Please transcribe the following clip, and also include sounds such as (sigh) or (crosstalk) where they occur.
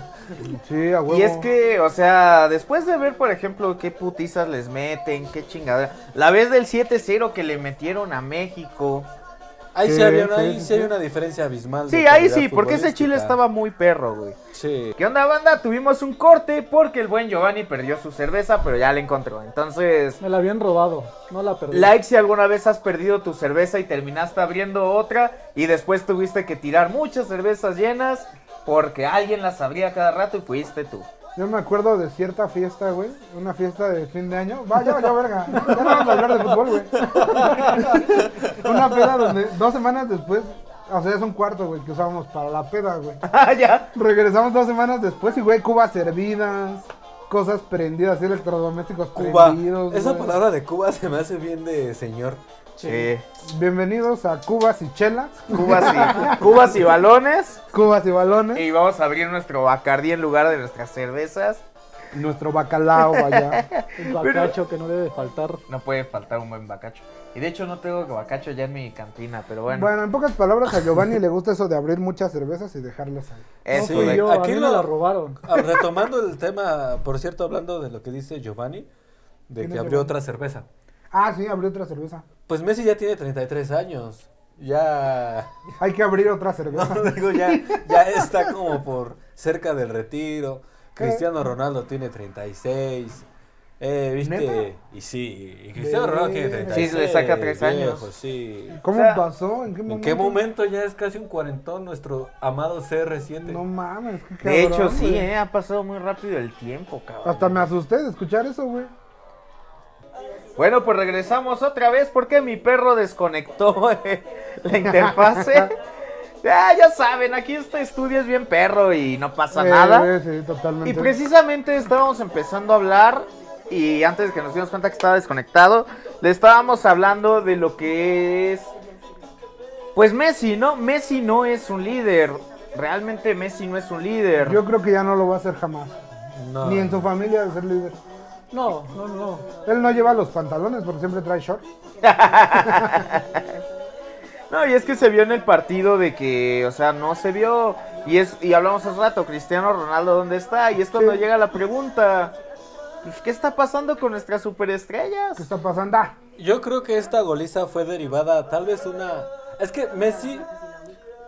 (laughs) sí, a huevo. Y es que, o sea, después de ver, por ejemplo, qué putizas les meten, qué chingadera. La vez del 7-0 que le metieron a México. Ahí sí, Sí, había una, sí, ahí sí, sí hay sí. una diferencia abismal. Pues de Sí, ahí calidad sí, porque ese futbolística. Chile estaba muy perro, güey. Sí. ¿Qué onda, banda? Tuvimos un corte porque el buen Giovanni perdió su cerveza, pero ya la encontró. Entonces, Me la habían robado, no la perdí. like si alguna vez has perdido tu cerveza y terminaste abriendo otra y después tuviste que tirar muchas cervezas llenas porque alguien las abría cada rato y fuiste tú. (laughs) Yo me acuerdo de cierta fiesta, güey. Una fiesta de fin de año. Vaya, vaya, verga. Ya no vamos a hablar de fútbol, güey. (laughs) Una peda donde dos semanas después, o sea, es un cuarto, güey, que usábamos para la peda, güey. Ah, ya. Regresamos dos semanas después y, güey, cubas servidas, cosas prendidas, electrodomésticos Cuba. prendidos. Esa güey. palabra de Cuba se me hace bien de señor. Sí. Bienvenidos a Cubas y Chelas, Cubas y, cubas y balones. Cubas y Eh. Balones, Y vamos a abrir nuestro Bacardí en lugar de nuestras cervezas. y nuestro bacalao, vaya. El bacacho que no debe de faltar. No puede faltar un buen bacacho. Y de hecho no tengo bacacho ya en mi cantina, pero bueno. Bueno, en pocas palabras, a Giovanni le gusta eso de abrir muchas cervezas y dejarlas ahí. No eso, fui de- yo, Aquí a mí lo- me la robaron. Ah, Retomando el tema, por cierto, hablando de lo que dice Giovanni, de ¿Quién que es abrió Giovanni? otra cerveza. Ah, sí, abrió otra cerveza. Pues Messi ya tiene 33 años. Ya. Hay que abrir otra (laughs) No, cerveza. digo, ya, ya está como por cerca del retiro. Cristiano Ronaldo tiene 36. Eh, ¿viste? ¿Neta? Y sí, y Cristiano Ronaldo tiene Verga. 36. Sí, le saca tres años. viejo, sí. ¿Cómo O sea, pasó? ¿En qué momento? ¿En qué momento ya es casi un cuarentón nuestro amado CR7? No mames, qué De cabrón, hecho, sí, güey. eh, ha pasado muy rápido el tiempo, cabrón. Hasta me asusté de escuchar eso, güey. Bueno, pues regresamos otra vez porque mi perro desconectó (laughs) eh, la interfase. (laughs) Ah, ya saben, aquí este estudio es bien perro y no pasa Eh, nada. güey, sí, totalmente. Y precisamente estábamos empezando a hablar y antes que nos dimos cuenta que estaba desconectado, le estábamos hablando de lo que es... Pues Messi, ¿no? Messi no es un líder. Realmente Messi no es un líder. Yo creo que ya no lo va a hacer jamás. Ah. No. Ni en su familia de ser líder. No, no, no, no. Él no lleva los pantalones porque siempre trae shorts. No, y es que se vio en el partido de que, o sea, no se vio. Y es y hablamos hace rato, Cristiano Ronaldo, ¿dónde está? Y es cuando Sí. llega la pregunta, pues, ¿qué está pasando con nuestras superestrellas? ¿Qué está pasando? Ah, Yo creo que esta goliza fue derivada, tal vez una. Es que Messi.